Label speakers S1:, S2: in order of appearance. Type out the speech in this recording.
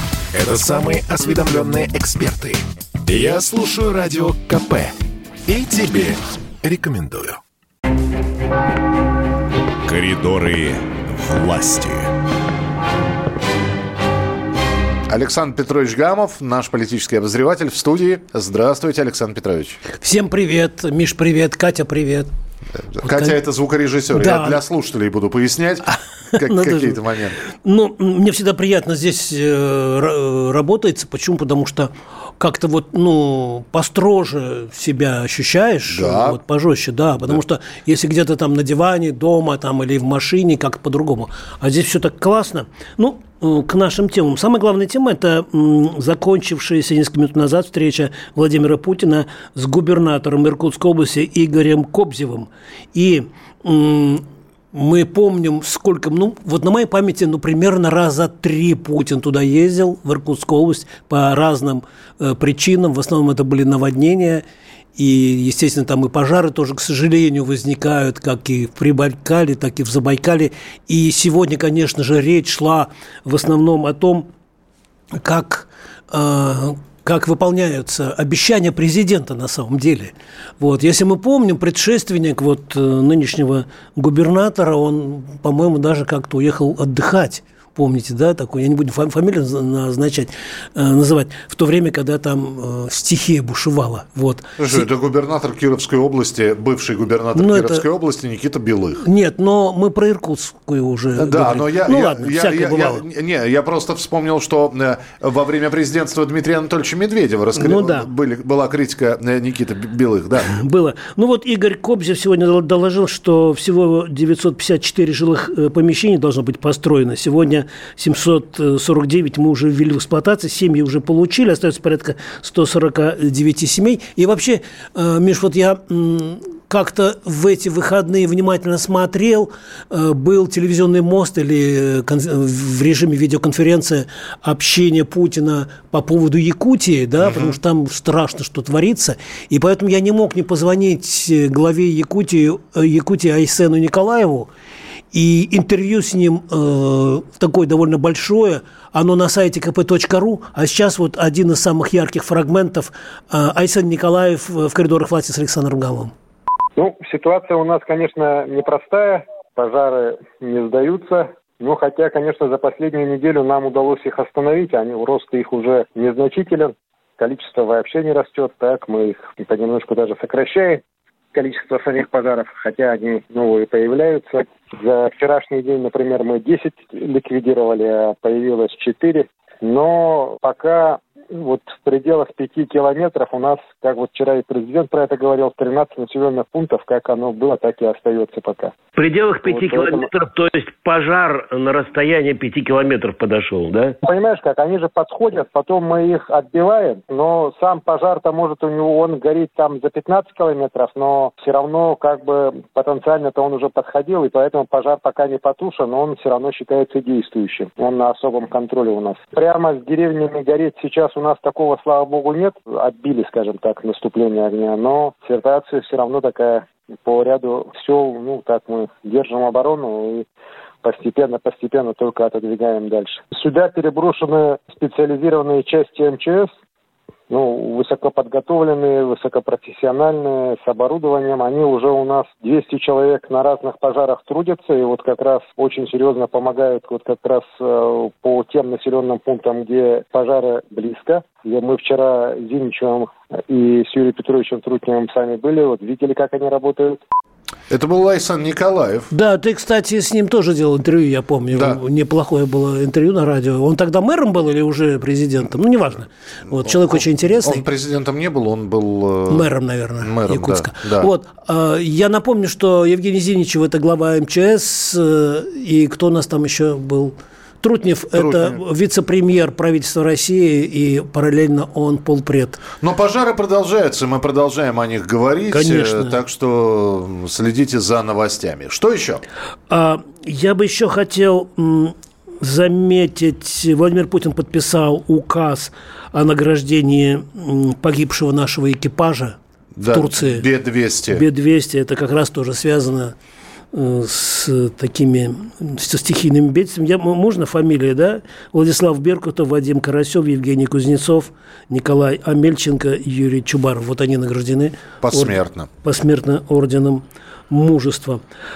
S1: Это самые осведомленные эксперты. Я слушаю Радио КП. И тебе рекомендую. Коридоры власти.
S2: Александр Петрович Гамов, наш политический обозреватель в студии. Здравствуйте, Александр Петрович.
S3: Всем привет. Миш, привет. Катя, привет.
S2: Катя, это звукорежиссер. Да. Я для слушателей буду пояснять как, ну, какие-то моменты.
S3: Ну, мне всегда приятно здесь э, работается. Почему? Потому что как-то вот, ну, построже себя ощущаешь, да. вот пожестче, да, потому да. что если где-то там на диване, дома там или в машине, как по-другому, а здесь все так классно. Ну, к нашим темам. Самая главная тема – это закончившаяся несколько минут назад встреча Владимира Путина с губернатором Иркутской области Игорем Кобзевым. И мы помним, сколько, ну, вот на моей памяти, ну, примерно раза три Путин туда ездил, в Иркутскую область, по разным э, причинам. В основном это были наводнения. И, естественно, там и пожары тоже, к сожалению, возникают, как и в Прибайкале, так и в Забайкале. И сегодня, конечно же, речь шла в основном о том, как э, как выполняются обещания президента на самом деле. Вот. Если мы помним, предшественник вот э, нынешнего губернатора, он, по-моему, даже как-то уехал отдыхать помните, да, такой, я не буду фамилию назначать, э, называть, в то время, когда там э, стихия бушевала. Вот.
S2: Слушай, это губернатор Кировской области, бывший губернатор ну, Кировской это... области Никита Белых.
S3: Нет, но мы про Иркутскую уже
S2: Да, говорим. но я, ну, я, ладно, я, я, бывало. я, не, я просто вспомнил, что э, во время президентства Дмитрия Анатольевича Медведева раскри... ну, да. были, была критика Никиты Белых, да.
S3: Было. Ну вот Игорь Кобзев сегодня доложил, что всего 954 жилых помещений должно быть построено. Сегодня 749 мы уже ввели в эксплуатацию, семьи уже получили, остается порядка 149 семей. И вообще, э, Миш, вот я как-то в эти выходные внимательно смотрел, э, был телевизионный мост или э, в режиме видеоконференции общение Путина по поводу Якутии, да, угу. потому что там страшно, что творится, и поэтому я не мог не позвонить главе Якутии, Якутии Айсену Николаеву и интервью с ним э, такое довольно большое, оно на сайте kp.ru, а сейчас вот один из самых ярких фрагментов э, Айсен Николаев в коридорах власти с Александром Гамовым.
S4: Ну, ситуация у нас, конечно, непростая, пожары не сдаются, но хотя, конечно, за последнюю неделю нам удалось их остановить, они, рост их уже незначителен, количество вообще не растет, так мы их понемножку даже сокращаем количество самих пожаров, хотя они новые появляются. За вчерашний день, например, мы 10 ликвидировали, а появилось 4. Но пока вот в пределах пяти километров у нас, как вот вчера и президент про это говорил, 13 населенных пунктов, как оно было, так и остается пока.
S5: В пределах пяти вот километров, поэтому... то есть пожар на расстоянии пяти километров подошел, да?
S4: Понимаешь как, они же подходят, потом мы их отбиваем, но сам пожар-то может у него, он горит там за 15 километров, но все равно как бы потенциально-то он уже подходил, и поэтому пожар пока не потушен, но он все равно считается действующим. Он на особом контроле у нас. Прямо с деревнями гореть сейчас у нас такого, слава богу, нет. Отбили, скажем так, наступление огня. Но ситуация все равно такая по ряду все, ну, так мы держим оборону и постепенно-постепенно только отодвигаем дальше. Сюда переброшены специализированные части МЧС, ну, высокоподготовленные, высокопрофессиональные, с оборудованием. Они уже у нас 200 человек на разных пожарах трудятся, и вот как раз очень серьезно помогают вот как раз э, по тем населенным пунктам, где пожары близко. И мы вчера с Зиничевым и с Юрием Петровичем Трутневым сами были, вот видели, как они работают.
S2: Это был Лайсан Николаев.
S3: Да, ты, кстати, с ним тоже делал интервью, я помню. Да. Неплохое было интервью на радио. Он тогда мэром был или уже президентом? Ну, неважно. Вот, человек он, очень интересный.
S2: Он президентом не был, он был...
S3: Э, мэром, наверное,
S2: мэром,
S3: Якутска.
S2: Да, да.
S3: Вот, э, я напомню, что Евгений Зиничев – это глава МЧС, э, и кто у нас там еще был? Трутнев, Трутнев. это вице-премьер правительства России, и параллельно он полпред.
S2: Но пожары продолжаются, мы продолжаем о них говорить. Конечно. Так что следите за новостями. Что еще?
S3: А, я бы еще хотел заметить, Владимир Путин подписал указ о награждении погибшего нашего экипажа да, в Турции.
S2: Б-200.
S3: Б-200, это как раз тоже связано э, с такими со стихийными бедствиями. Я, можно фамилии, да? Владислав Беркутов, Вадим Карасев, Евгений Кузнецов, Николай Амельченко, Юрий Чубаров. Вот они награждены.
S2: Посмертно. Ор,
S3: посмертно орденом мужества.